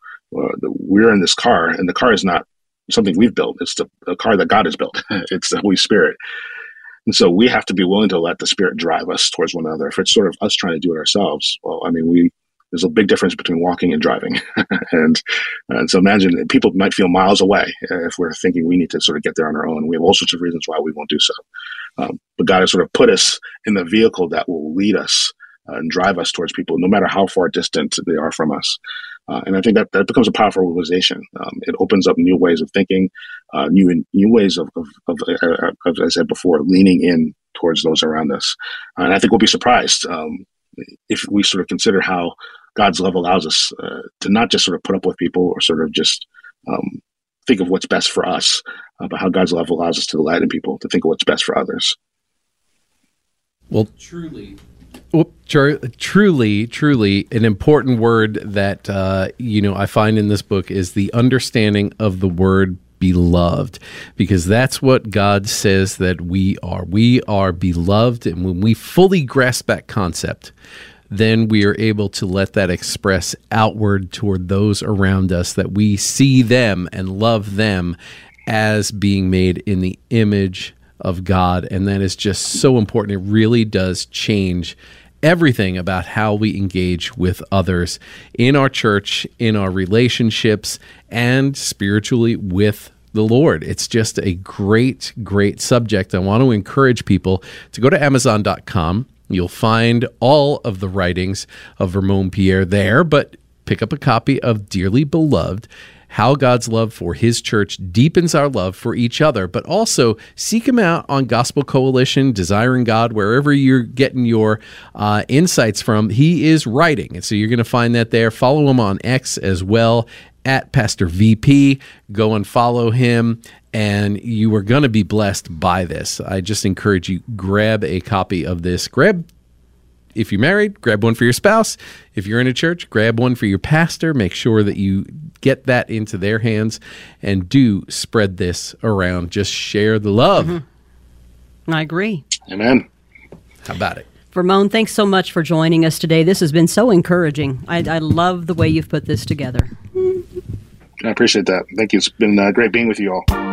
uh, the, we're in this car, and the car is not something we've built. It's the a car that God has built. it's the Holy Spirit, and so we have to be willing to let the Spirit drive us towards one another. If it's sort of us trying to do it ourselves, well, I mean, we there's a big difference between walking and driving. and and so imagine people might feel miles away if we're thinking we need to sort of get there on our own. We have all sorts of reasons why we won't do so. Um, but God has sort of put us in the vehicle that will lead us uh, and drive us towards people, no matter how far distant they are from us. Uh, and I think that that becomes a powerful realization. Um, it opens up new ways of thinking, uh, new new ways of, of, of, uh, as I said before, leaning in towards those around us. and I think we'll be surprised um, if we sort of consider how God's love allows us uh, to not just sort of put up with people or sort of just um, think of what's best for us, uh, but how God's love allows us to delight in people, to think of what's best for others. Well, truly, truly, truly, an important word that uh, you know I find in this book is the understanding of the word beloved, because that's what God says that we are. We are beloved, and when we fully grasp that concept, then we are able to let that express outward toward those around us that we see them and love them as being made in the image of God. And that is just so important. It really does change everything about how we engage with others in our church, in our relationships, and spiritually with the Lord. It's just a great, great subject. I want to encourage people to go to Amazon.com. You'll find all of the writings of Ramon Pierre there, but pick up a copy of Dearly Beloved how God's love for his church deepens our love for each other, but also seek him out on Gospel Coalition, Desiring God, wherever you're getting your uh, insights from. He is writing. And so you're going to find that there. Follow him on X as well at Pastor VP. Go and follow him, and you are going to be blessed by this. I just encourage you grab a copy of this. Grab if you're married, grab one for your spouse. If you're in a church, grab one for your pastor. Make sure that you get that into their hands and do spread this around. Just share the love. Mm-hmm. I agree. Amen. How about it? Ramon, thanks so much for joining us today. This has been so encouraging. I, I love the way you've put this together. I appreciate that. Thank you. It's been uh, great being with you all.